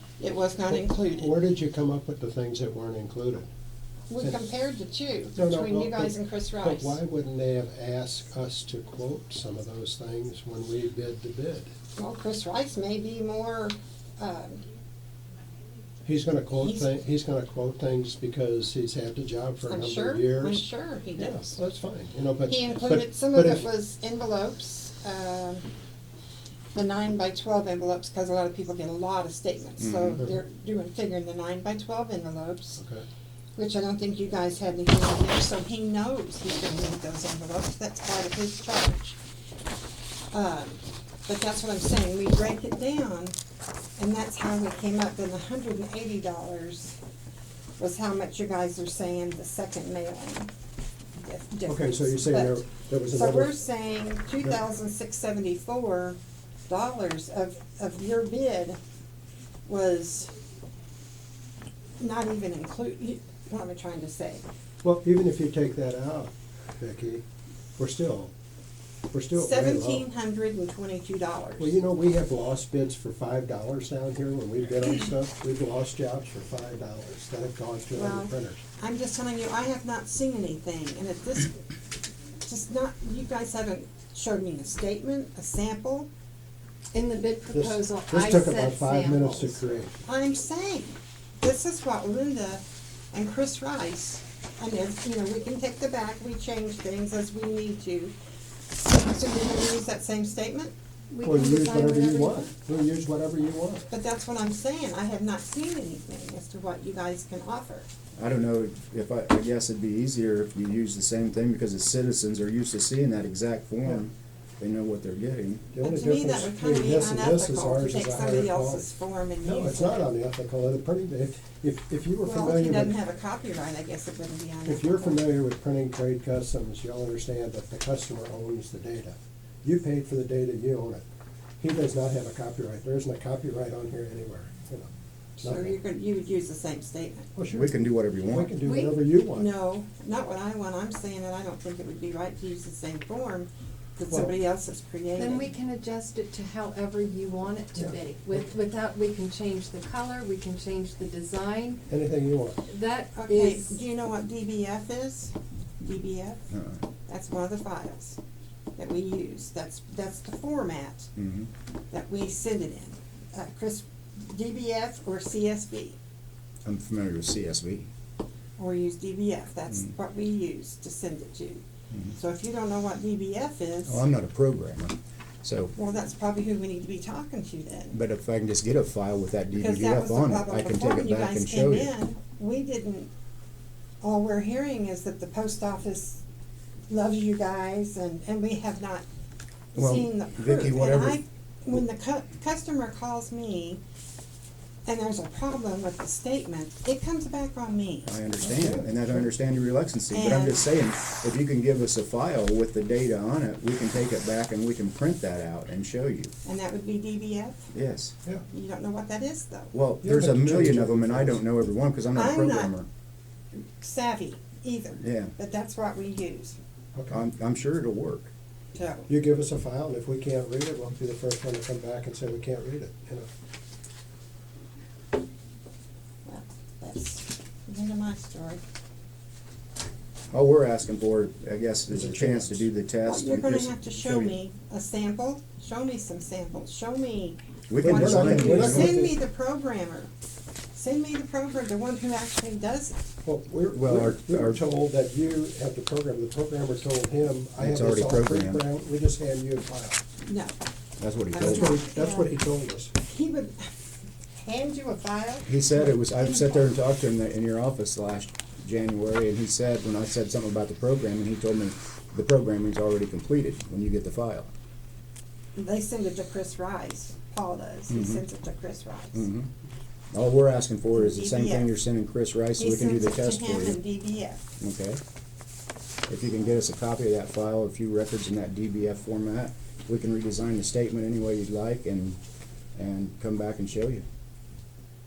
it was not Where included. did you come up with the things that weren't included? We compared the two, No, no, between you but- guys and Chris But Rice. why wouldn't they have asked us to quote some of those things when we bid the bid? Well, Chris Rice may be more, um, He's gonna quote He's- thing, he's gonna quote things because he's had the job for a I'm number sure, of I'm years. sure he Yeah, does. that's fine, you know, but. He but- included, some of but it if- was envelopes, um, the nine by twelve envelopes, because a lot of people get a lot of statements. So Mhm. they're doing, figuring the nine by twelve envelopes, Okay, which I don't think you guys had anything on there, so he knows he's gonna need those envelopes. That's part of his charge. Um, But that's what I'm saying, we break it down, and that's how we came up, then the hundred and eighty dollars was how much you guys are saying the second mailing. dif- okay, so you're difference. saying But- there, there was so we're another, saying two thousand six seventy-four dollars of, of your bid was not even include, you- what am I trying to say? well, even if you take that out, Vicki, we're still, we're still way low. Seventeen hundred and twenty-two dollars. Well, you know, we have lost bids for five dollars down here when we bid on stuff. We've lost jobs for five dollars that have gone to Well- other printers. I'm just telling you, I have not seen anything, and if this, just not, you guys haven't showed me a statement, a sample. In the bid This- proposal, This I took about sent five minutes to samples. create. I'm saying, this is what Linda and Chris Rice, and if, you know, we can take the back, we change things as we need to. So you're gonna use that same statement? We Well, can use decide whatever you whatever- want. We'll use whatever you want. But that's what I'm saying, I have not seen anything as to what you guys can offer. I don't know if I, I guess it'd be easier if you use the same thing because the citizens are used to seeing that exact form. They know what they're getting. The But only to me, that difference would kinda between be this and this is unethical to ours take is a higher somebody else's quality. form and use it. No, it's not unethical. The printing, if, if, if you were Well, if he familiar doesn't with, have a copyright, I guess it wouldn't be on. if you're familiar with printing trade customs, you'll understand that the customer owns the data. You paid for the data, you own it. He does not have a copyright. There isn't a copyright on here anywhere, you know. So nothing. you're gonna, you would use the same statement? Well, sure. We can do whatever you We can want. do We- whatever you want. No, not what I want, I'm saying that I don't think it would be right to use the same form that Well- somebody else has created. Then we can adjust it to however you want it to Yeah. be. With, without, we can change the color, we can change the design. Anything you want. That Okay, do is, you know what DBF is? DBF, Uh-uh. that's one of the files that we use, that's, that's the format Mhm. that we send it in. Uh, Chris, DBF or CSV, I'm familiar with CSV. or use DBF, that's Mm. what we use to send it to. Mhm. So if you don't know what DBF is. Well, Oh, I'm not a programmer, so, Well, that's probably who we need to be talking to then. but if I can just get a file with that Because that DVDF was the on it, problem I can before take when it you back guys and show came you. in. We didn't, all we're hearing is that the post office loves you guys and, and we have not Well, seen the proof. Vicky, And whatever- I- When the cu- customer calls me and there's a problem with the statement, it comes back on me. I understand, and that I understand your reluctancy, but I'm And- just saying, if you can give us a file with the data on it, we can take it back and we can print that out and show you. And that would be DBF. Yes. Yeah. You don't know what that is though. Well, Yeah, there's a but you million change of them, and I everything. don't know every one because I'm not a I'm not- programmer. Savvy either. Yeah. But that's what we use, Okay. I'm, I'm sure it'll work. so. Um, You give us a file, and if we can't read it, we'll be the first one to come back and say we can't read it, you know. Well, that's the end of my story. All we're asking for, I guess, is a chance to do the Well, test. you're and gonna just have to show me a sample, show me some samples, show me. We We're can what- not- design we're not it. gonna- Send me the programmer, send me the programmer, the one who actually does it. Well, we're, Well, we're our- we were our- told that you have to program, the programmer told him, I have It's this already all programmed. pre-programmed, we just hand you a file. No, That's what he That's told That's me. what, he- that's what he told us. he would hand you a file. He said it was, I sat there and talked to him in your office last January, and he said, when I said something about the programming, he told me the programming's already completed when you get the file. They send it to Chris Rice, Paul does, he Mhm. sends it to Chris Rice. Mhm. All we're asking for is the same DBF. thing you're sending Chris Rice, so He we can do sends the it to test for him in you. DBF, Okay? If you can get us a copy of that file, a few records in that DBF format, we can redesign the statement any way you'd like and, and come back and show you.